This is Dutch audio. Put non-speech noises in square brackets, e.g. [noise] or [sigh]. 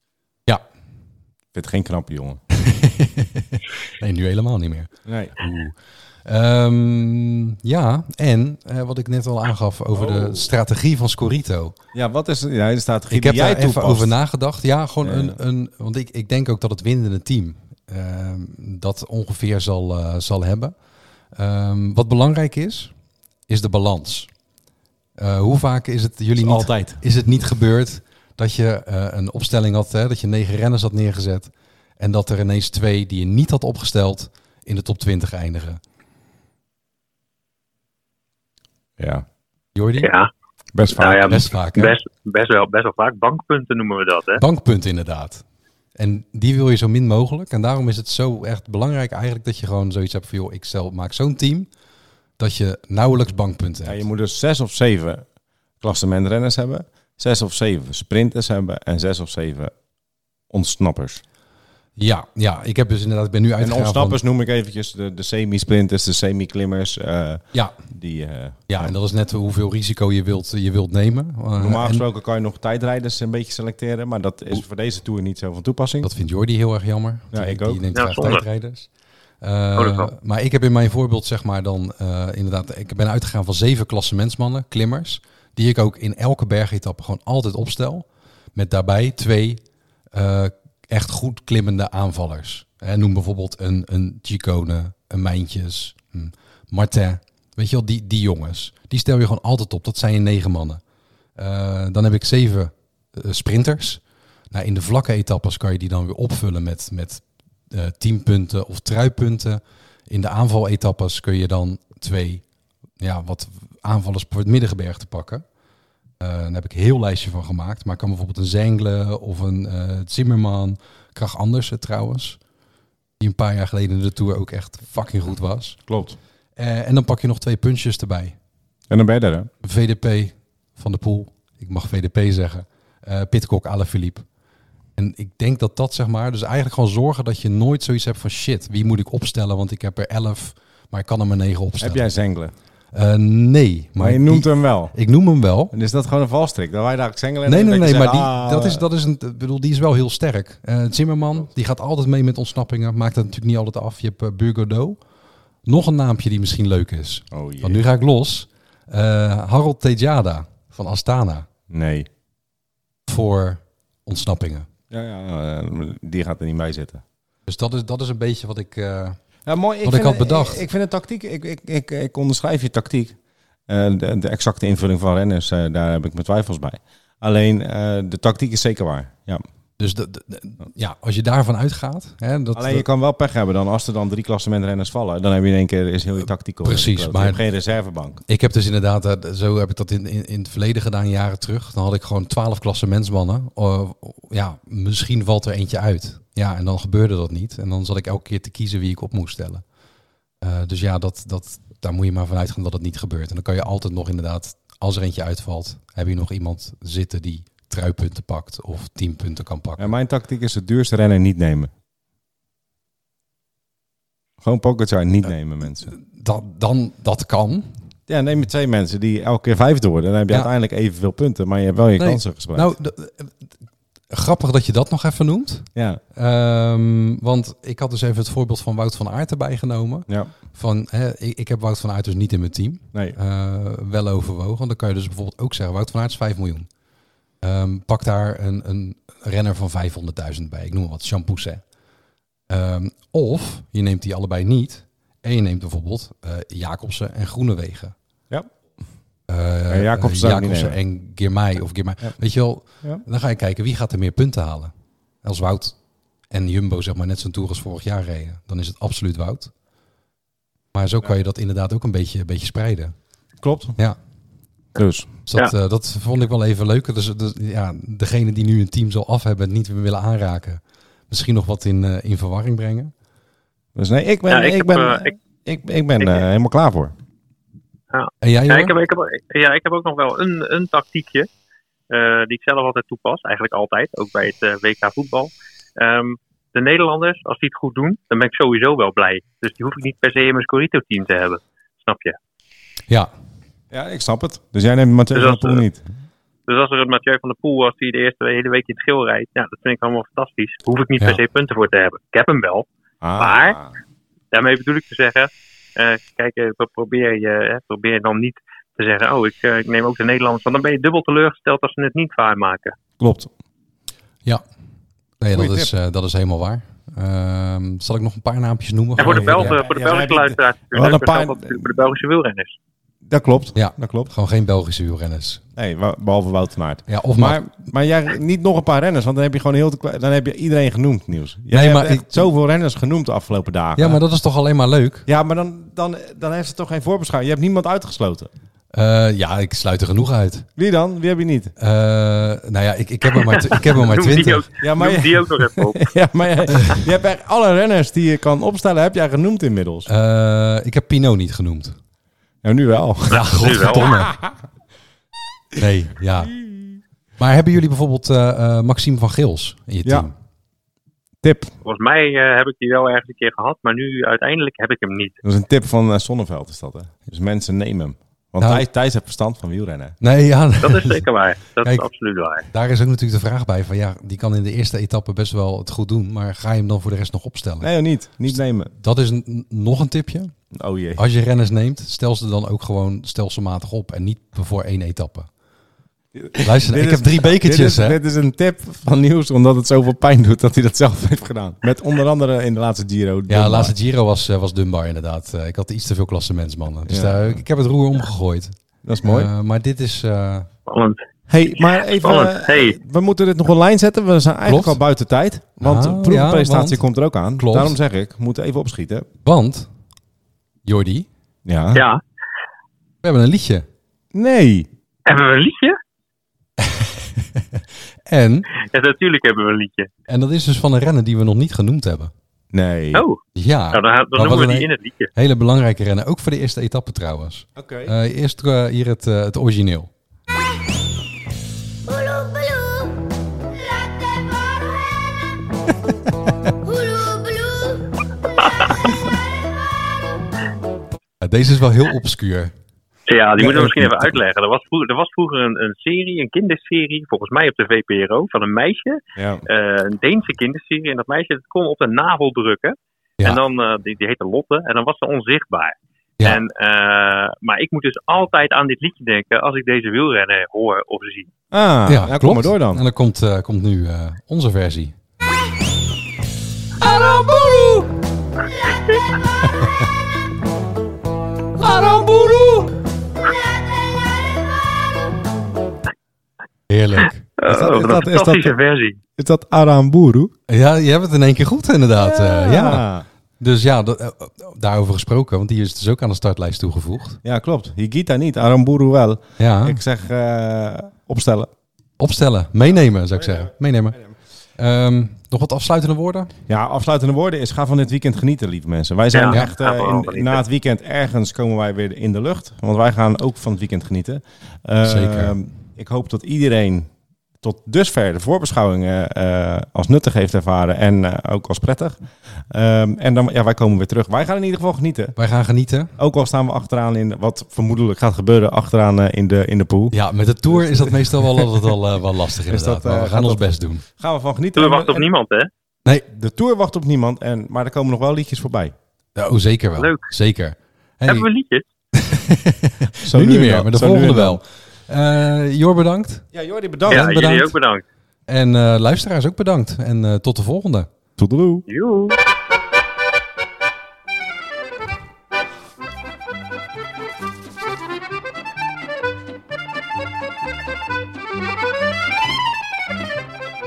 Ja. Ik vind het geen knappe jongen. [laughs] Nee, nu helemaal niet meer. Nee. Ehm, ja, en eh, wat ik net al aangaf over Oh. de strategie van Scorito. Ja, wat is ja, de strategie Ik heb die jij daar even over nagedacht. Ja, gewoon Ja. een, een. Want ik, ik denk ook dat het winnende team ehm, dat ongeveer zal, eh, zal hebben. Ehm, wat belangrijk is, is de balans. Eh, hoe vaak is het jullie niet, Altijd. is het niet gebeurd dat je een opstelling had, hè, dat je negen renners had neergezet en dat er ineens twee die je niet had opgesteld in de top 20 eindigen? Ja, Jordi? ja. best vaak. Nou ja, Best vaak, hè? best, best, wel, best wel vaak. Bankpunten noemen we dat, hè? Bankpunt inderdaad. En die wil je zo min mogelijk. En daarom is het zo echt belangrijk eigenlijk dat je gewoon zoiets hebt van... joh, ik stel, maak zo'n team dat je nauwelijks bankpunten Ja, hebt. je moet dus zes of zeven klassementrenners hebben, zes of zeven sprinters hebben en zes of zeven ontsnappers. Ja, ja, ik heb dus inderdaad, ik ben nu En uitgegaan ontsnappers van... noem ik eventjes de, de semi-sprinters, de semi-klimmers. eh, Ja, die, eh, ja, en dat is net hoeveel risico je wilt, je wilt nemen. Eh, Normaal en gesproken kan je nog tijdrijders een beetje selecteren, maar dat is voor deze tour niet zo van toepassing. dat vindt Jordi heel erg jammer. Ja, Die- ik Die ook. neemt Ja, tijdrijders. Oh, maar ik heb in mijn voorbeeld zeg maar dan inderdaad, ik ben uitgegaan van zeven klassementsmannen, klimmers, die ik ook in elke bergetappe gewoon altijd opstel. Met daarbij twee echt goed klimmende aanvallers. En noem bijvoorbeeld een, een Chicone, een Mijntjes, een Martin. Weet je wel, die, die jongens. Die stel je gewoon altijd op. Dat zijn je negen mannen. Uh, dan heb ik zeven uh, sprinters. Nou, in de vlakke etappes kan je die dan weer opvullen met, met uh, teampunten of truipunten. In de aanvaletappes kun je dan twee ja, wat aanvallers voor het middengebergte pakken. Daar heb ik een heel lijstje van gemaakt. Maar ik kan bijvoorbeeld een Zengle of een Zimmerman. Krach Andersen trouwens. Die een paar jaar geleden in de Tour ook echt fucking goed was. Klopt. Uh, en dan pak je nog twee puntjes erbij. En dan ben je er, hè? VDP van de Poel. Ik mag VDP zeggen. Uh, Pitcock, Philippe. En ik denk dat dat zeg maar... Dus eigenlijk gewoon zorgen dat je nooit zoiets hebt van... Shit, wie moet ik opstellen? Want ik heb er elf, maar ik kan er maar negen opstellen. Heb jij Zengelen? Uh, nee. Maar, je noemt hem wel. Ik noem hem wel. En is dat gewoon een valstrik? Dan wij daar Zengelen Nee, nee, nee. maar die, ah, dat is, dat is een, bedoel, die is wel heel sterk. Uh, Zimmerman, die gaat altijd mee met ontsnappingen. Maakt het natuurlijk niet altijd af. Je hebt uh, Burgodeau. Nog een naampje die misschien leuk is. Oh, jee. Want nu ga ik los. Harold Tejada van Astana. Nee. Voor ontsnappingen. Ja, ja, die gaat er niet bij zitten. Dus dat is, dat is een beetje wat ik... Ja, mooi. Wat ik, had bedacht. Ik, ik, vind de tactiek, ik, ik, ik, ik onderschrijf je tactiek. Uh, de, de, exacte invulling van renners, uh, daar heb ik mijn twijfels bij. Alleen uh, de tactiek is zeker waar. Ja. Dus de, de, ja, als je daarvan uitgaat. Hè, dat, Alleen je kan wel pech hebben dan als er dan drie klassementrenners vallen. Dan heb je in één keer is heel je tactiek op. Precies, maar geen reservebank. Ik heb dus inderdaad, zo heb ik dat in, in, in het verleden gedaan, jaren terug. Dan had ik gewoon twaalf klassementsmannen. Uh, ja, misschien valt er eentje uit. Ja, en dan gebeurde dat niet. En dan zat ik elke keer te kiezen wie ik op moest stellen. Uh, dus ja, dat, dat, daar moet je maar vanuit gaan dat het niet gebeurt. En dan kan je altijd nog inderdaad, als er eentje uitvalt, heb je nog iemand zitten die truipunten pakt of tien punten kan pakken. En mijn tactiek is het duurste rennen niet nemen. Gewoon Pogacar niet uh, nemen, mensen. Dat, dan, dat kan. Ja, neem je twee mensen die elke keer vijfde worden. Dan heb je ja. uiteindelijk evenveel punten, maar je hebt wel je nee, kansen gespreid. Nou, de, Grappig dat je dat nog even noemt. Ja. Um, want ik had dus even het voorbeeld van Wout van Aert erbij genomen. Ja. Van, hè, ik, ik, heb Wout van Aert dus niet in mijn team. Nee. Uh, wel overwogen. Dan kan je dus bijvoorbeeld ook zeggen, Wout van Aert is 5 miljoen. Um, pak daar een, een renner van 500.000 bij. Ik noem wat, Champousset. Um, of je neemt die allebei niet. En je neemt bijvoorbeeld uh, Jacobsen en Groenewegen. Ja. Uh, en Jacobsen, Jacobsen en Girmay of Girmay. Ja. Weet je wel, ja. dan ga je kijken wie gaat er meer punten halen. Als Wout en Jumbo zeg maar net zo'n tour als vorig jaar reden, dan is het absoluut Wout. Maar zo kan je dat inderdaad ook een beetje, een beetje spreiden. Klopt. Ja. Dus. dus dat, uh, dat vond ik wel even leuk. Dus, dus, ja, degene die nu een team zo af hebben, niet meer willen aanraken, misschien nog wat in, uh, in verwarring brengen. Dus nee, ik ben, Ja, ik ik, heb, ben, eh, ik- ik, ik ben ik- eh, helemaal klaar voor. En jij, Ja, Johan? ik heb, ik heb, ja, ik heb ook nog wel een, een tactiekje. eh, die ik zelf altijd toepas. Eigenlijk altijd. Ook bij het eh, WK voetbal. Ehm, de Nederlanders, als die het goed doen, dan ben ik sowieso wel blij. Dus die hoef ik niet per se in mijn Scorito-team te hebben. Snap je? Ja, Ja, ik snap het. Dus jij neemt Mathieu Dus van der Poel niet. Dus als er een Mathieu van der Poel was die de eerste hele week in het geel rijdt. Ja, dat vind ik allemaal fantastisch. Daar hoef ik niet Ja. per se punten voor te hebben. Ik heb hem wel. Ah. maar- Daarmee bedoel ik te zeggen. eh, kijk, eh, pro- probeer je, hè, probeer dan niet te zeggen. Oh, ik, eh, ik neem ook de Nederlanders. Want dan ben je dubbel teleurgesteld als ze het niet waarmaken. Klopt. nee, dat is, eh, dat is helemaal waar. Ehm, zal ik nog een paar naampjes noemen? En voor de, voor de ja, Belgische luisteraars voor de Belgische wielrenners. Dat klopt. Ja. Dat klopt. Gewoon geen Belgische wielrenners. Nee, behalve Wout van Aert. Ja, of maar, Maar, maar jij niet nog een paar renners, want dan heb je gewoon heel te dan heb je iedereen genoemd. Jij Nee, hebt maar echt ik- zoveel renners genoemd de afgelopen dagen. ja, maar dat is toch alleen maar leuk? Ja, maar dan, dan, dan heeft ze toch geen voorbeschouwing. Je hebt niemand uitgesloten. Eh, ja, ik sluit er genoeg uit. Wie dan? Wie heb je niet? Eh, nou ja, ik, ik heb er maar, ik heb er maar [laughs] Noem die 20. ook, Ja, maar, noem je, die ook nog even op. [laughs] ja, maar je, je hebt echt alle renners die je kan opstellen, heb jij genoemd inmiddels. Eh, ik heb Pinot niet genoemd. [laughs] Ja, nu wel. Ja, godverdomme. [laughs] Nee, ja. Maar hebben jullie bijvoorbeeld eh, eh, Maxime van Gils in je Ja. team? Tip. Volgens mij eh, heb ik die wel ergens een keer gehad. Maar nu uiteindelijk heb ik hem niet. Dat is een tip van eh, Sonneveld is dat, hè? Dus mensen nemen hem. Want Nou- Thijs, Thijs heeft verstand van wielrennen. Nee, ja, Dat is zeker waar. Dat Kijk. is absoluut waar. daar is ook natuurlijk de vraag bij van ja, die kan in de eerste etappe best wel het goed doen, maar ga je hem dan voor de rest nog opstellen? Nee, niet. Niet nemen. Dat is een, nog een tipje. Oh jee. Als je renners neemt, stel ze dan ook gewoon stelselmatig op en niet voor één etappe. Luister, ik is- heb drie bekertjes, dit, is, hè? dit is een tip van Nieuws, omdat het zoveel pijn doet dat hij dat zelf [laughs] heeft gedaan. Met onder andere in de laatste Giro. Ja, de laatste Giro was, eh, was Dunbar inderdaad. Eh, ik had iets te veel klassementsmannen. Dus Ja. daar, ik heb het roer omgegooid. Dat is mooi. Eh, maar dit is... eh, Spannend. hey, maar even. Hey. we moeten dit nog online zetten. We zijn eigenlijk Klopt. al buiten tijd. Want Ah, de proefpresentatie ja, want- komt er ook aan. Klopt. Daarom zeg ik, we moeten even opschieten. want, Jordi, Ja. Ja. we hebben een liedje. Nee. Hebben we een liedje? [laughs] En, Ja, natuurlijk hebben we een liedje. en dat is dus van een renner die we nog niet genoemd hebben. Nee. Oh, Ja, nou, dan, dan noemen we een- die in het liedje. hele belangrijke renner. Ook voor de eerste etappe trouwens. Oké. Eh, eerst eh, hier het, eh, het origineel. [laughs] Deze is wel heel obscuur. Ja, die moeten we misschien even uitleggen. Er was vroeger, er was vroeger een, een serie, een kinderserie, volgens mij op de VPRO, van een meisje. Ja. eh, een Deense kinderserie. En dat meisje dat kon op de navel drukken. Ja. En dan, eh, die, die heette Lotte. En dan was ze onzichtbaar. Ja. En, eh, maar ik moet dus altijd aan dit liedje denken als ik deze wielrennen hoor of zie. Ah, ja, ja, kom klopt. maar door dan. En dan komt, eh, komt nu eh, onze versie. Heerlijk. Is dat- Oh, is dat- een is dat- versie. Is dat Aramburu? Ja, je hebt het in één keer goed inderdaad. eh, ja. Dus ja, dat, eh, daarover gesproken, want die is dus ook aan de startlijst toegevoegd. Ja, klopt. Higita niet, Aramburu wel. Ja, Ik zeg eh, opstellen. opstellen, meenemen zou ik zeggen. Meenemen. Ehm, nog wat afsluitende woorden? Ja, afsluitende woorden is ga van dit weekend genieten, lieve mensen. Wij zijn Ja, echt eh, in- na het weekend ergens komen wij weer in de lucht. Want wij gaan ook van het weekend genieten. Eh, Zeker. Ik hoop dat iedereen tot dusver de voorbeschouwingen eh, als nuttig heeft ervaren en eh, ook als prettig. Ehm, en dan, ja, wij komen weer terug. Wij gaan in ieder geval genieten. Wij gaan genieten. Ook al staan we achteraan in wat vermoedelijk gaat gebeuren achteraan eh, in, de, in de pool. Ja, met de Tour is dat meestal wel altijd al [laughs] wel lastig inderdaad. dat, maar we gaan ons dat- best doen. Gaan we van genieten. We wachten op niemand, hè? Nee, De Tour wacht op niemand, en, maar er komen nog wel liedjes voorbij. oh, zeker wel. Leuk. Zeker. Hey, Hebben we liedjes? [laughs] Zo nu niet meer, dan. maar de volgende wel. Eh, Jor, bedankt. Ja, Jordi, bedankt. Ja, bedankt. jullie ook bedankt. En eh, luisteraars ook bedankt. En eh, tot de volgende. Toedeloe. Joe.